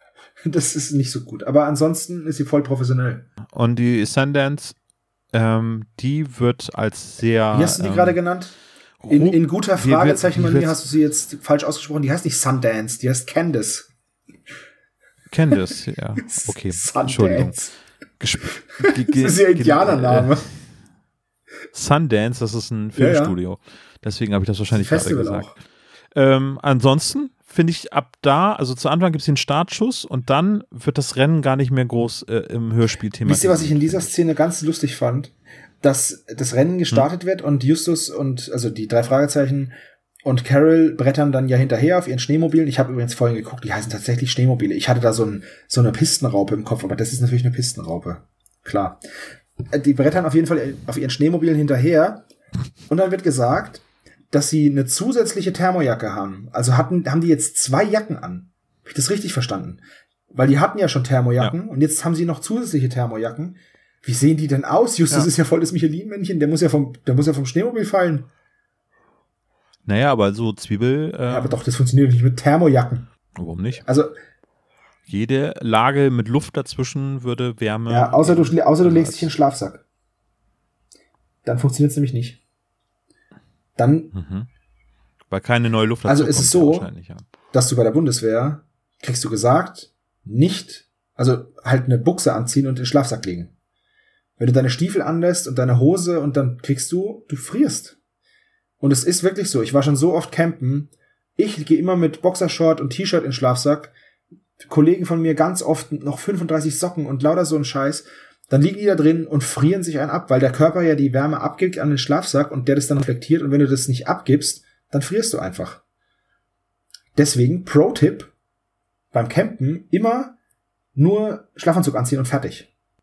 Das ist nicht so gut. Aber ansonsten ist sie voll professionell. Und die Sundance, ähm, die wird als sehr. Wie hast du die ähm, gerade genannt? In, in guter Fragezeichenmanier hast du sie jetzt falsch ausgesprochen. Die heißt nicht Sundance, die heißt Candice. Candice, ja. Okay, Entschuldigung. Gesp das ist ihr Indianername. Sundance, das ist ein Filmstudio. Ja, ja. Deswegen habe ich das wahrscheinlich gerade gesagt. Ähm, ansonsten finde ich ab da, also zu Anfang gibt es den Startschuss und dann wird das Rennen gar nicht mehr groß äh, im Hörspiel thematisiert. Wisst ihr, was ich in dieser Szene ganz lustig fand? Dass das Rennen gestartet hm. wird und Justus und, also die drei Fragezeichen und Carol brettern dann ja hinterher auf ihren Schneemobilen. Ich habe übrigens vorhin geguckt, die heißen tatsächlich Schneemobile. Ich hatte da so, ein, so eine Pistenraupe im Kopf, aber das ist natürlich eine Pistenraupe. Klar. Äh, die brettern auf jeden Fall auf ihren Schneemobilen hinterher und dann wird gesagt, dass sie eine zusätzliche Thermojacke haben. Also hatten, haben die jetzt zwei Jacken an. Habe ich das richtig verstanden? Weil die hatten ja schon Thermojacken ja. und jetzt haben sie noch zusätzliche Thermojacken. Wie sehen die denn aus? Justus ja. ist ja voll das Michelin-Männchen, der muss ja vom, der muss ja vom Schneemobil fallen. Naja, aber so Zwiebel. Äh, ja, aber doch, das funktioniert nicht mit Thermojacken. Warum nicht? Also. Jede Lage mit Luft dazwischen würde Wärme. Ja, außer du, außer du legst dich in den Schlafsack. Dann funktioniert es nämlich nicht. Dann. Mhm. Weil keine neue Luft Also ist es so, ja. dass du bei der Bundeswehr kriegst du gesagt, nicht, also halt eine Buchse anziehen und in den Schlafsack legen. Wenn du deine Stiefel anlässt und deine Hose und dann kriegst du, du frierst. Und es ist wirklich so. Ich war schon so oft campen. Ich gehe immer mit Boxershort und T-Shirt in Schlafsack. Kollegen von mir ganz oft noch 35 Socken und lauter so ein Scheiß. Dann liegen die da drin und frieren sich einen ab, weil der Körper ja die Wärme abgibt an den Schlafsack und der das dann reflektiert und wenn du das nicht abgibst, dann frierst du einfach. Deswegen, Pro-Tipp, beim Campen immer nur Schlafanzug anziehen und fertig.